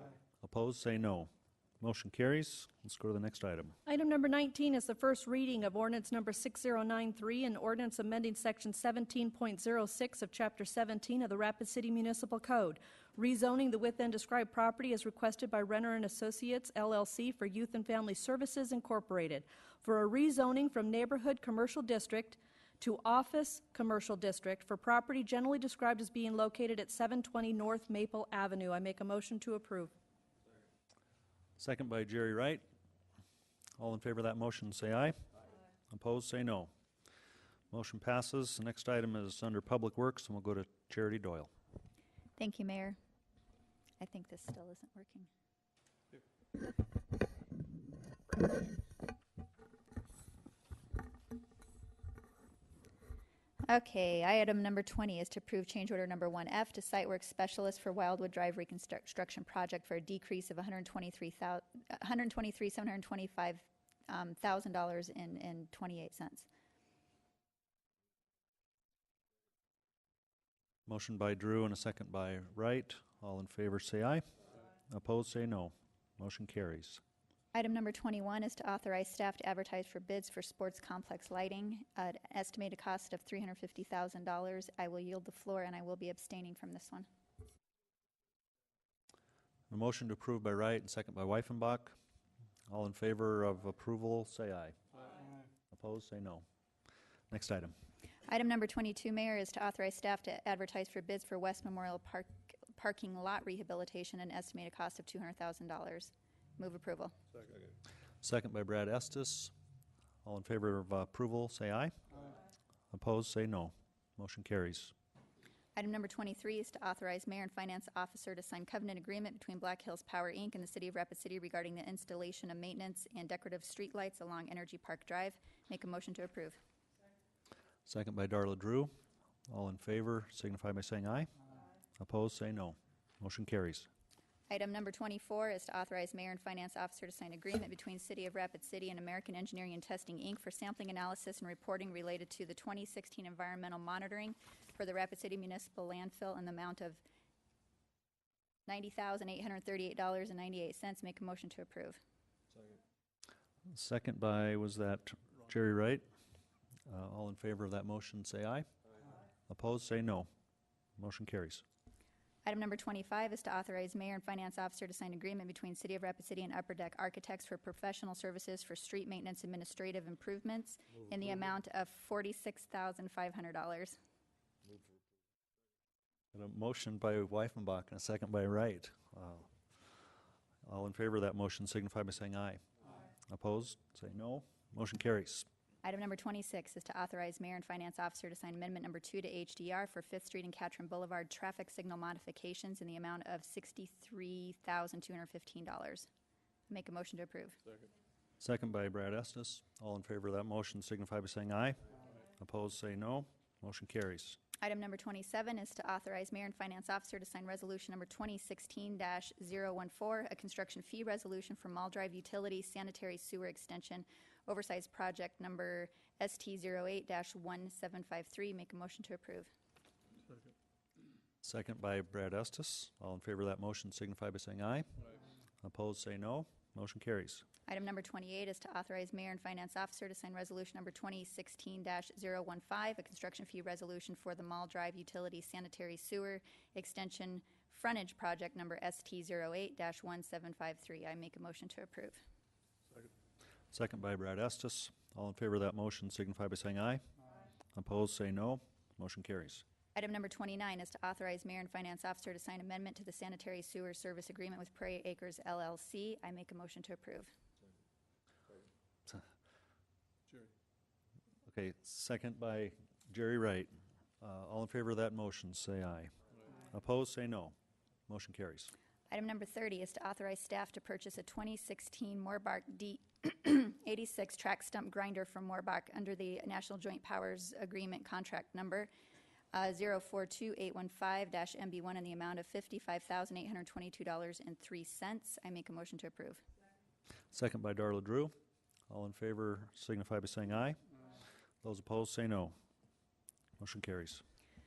Opposed, say no. Motion carries. Let's go to the next item. Item number 19 is the first reading of ordinance number 6093, an ordinance amending section 17.06 of chapter 17 of the Rapid City Municipal Code, rezoning the within described property as requested by Renner and Associates LLC for Youth and Family Services Incorporated for a rezoning from neighborhood commercial district to office commercial district for property generally described as being located at 720 North Maple Avenue. I make a motion to approve. Second by Jerry Wright. All in favor of that motion, say aye. Opposed, say no. Motion passes. The next item is under Public Works, and we'll go to Charity Doyle. Thank you, Mayor. I think this still isn't working. Okay, item number 20 is to approve change order number 1F to site work specialist for Wildwood Drive reconstruction project for a decrease of 123,000 $123,725,000 um, and and 28 cents. Motion by Drew and a second by Wright. All in favor, say aye. Opposed, say no. Motion carries. Item number 21 is to authorize staff to advertise for bids for sports complex lighting at estimated cost of $350,000. I will yield the floor and I will be abstaining from this one. A motion to approve by Wright and second by Wyffenbach. All in favor of approval, say aye. Aye. Opposed, say no. Next item. Item number 22, Mayor, is to authorize staff to advertise for bids for West Memorial Park parking lot rehabilitation and estimated cost of $200,000. Move approval. Second by Brad Estes. All in favor of uh, approval, say aye. Aye. Opposed, say no. Motion carries. Item number 23 is to authorize Mayor and Finance Officer to sign covenant agreement between Black Hills Power, Inc. and the City of Rapid City regarding the installation of maintenance and decorative streetlights along Energy Park Drive. Make a motion to approve. Second by Darla Drew. All in favor signify by saying aye. Opposed, say no. Motion carries. Item number 24 is to authorize Mayor and Finance Officer to sign agreement between City of Rapid City and American Engineering and Testing, Inc. for sampling analysis and reporting related to the 2016 environmental monitoring for the Rapid City Municipal Landfill in the amount of $90,838.98. Make a motion to approve. Second by, was that Jerry Wright? Uh, all in favor of that motion, say aye. Opposed, say no. Motion carries. Item number 25 is to authorize mayor and finance officer to sign agreement between City of Rapid City and Upper Deck Architects for professional services for street maintenance administrative improvements in the amount of $46,500. Got a motion by Wyffenbach and a second by Wright. Wow. All in favor of that motion signify by saying aye. Opposed, say no. Motion carries. Item number 26 is to authorize mayor and finance officer to sign amendment number two to HDR for Fifth Street and Catron Boulevard traffic signal modifications in the amount of $63,215. Make a motion to approve. Second by Brad Estes. All in favor of that motion signify by saying aye. Opposed, say no. Motion carries. Item number 27 is to authorize Mayor and Finance Officer to sign Resolution Number 2016-014, a construction fee resolution for Mall Drive Utility Sanitary Sewer Extension Oversized Project Number ST08-1753. Make a motion to approve. Second by Brad Estes. All in favor of that motion signify by saying aye. Opposed, say no. Motion carries. Item number 28 is to authorize Mayor and Finance Officer to sign Resolution Number 2016-015, a construction fee resolution for the Mall Drive Utility Sanitary Sewer Extension Frontage Project Number ST08-1753. I make a motion to approve. Second by Brad Estes. All in favor of that motion signify by saying aye. Opposed, say no. Motion carries. Item number 29 is to authorize Mayor and Finance Officer to sign amendment to the Sanitary Sewer Service Agreement with Prairie Acres LLC. I make a motion to approve. Okay, second by Jerry Wright. Uh, all in favor of that motion, say aye. Opposed, say no. Motion carries. Item number 30 is to authorize staff to purchase a 2016 Moorbach D86 track stump grinder from Moorbach under the National Joint Powers Agreement Contract Number uh, 042815-MB1 in the amount of $55,822.03. I make a motion to approve. Second by Darla Drew. All in favor signify by saying aye. Those opposed, say no. Motion carries.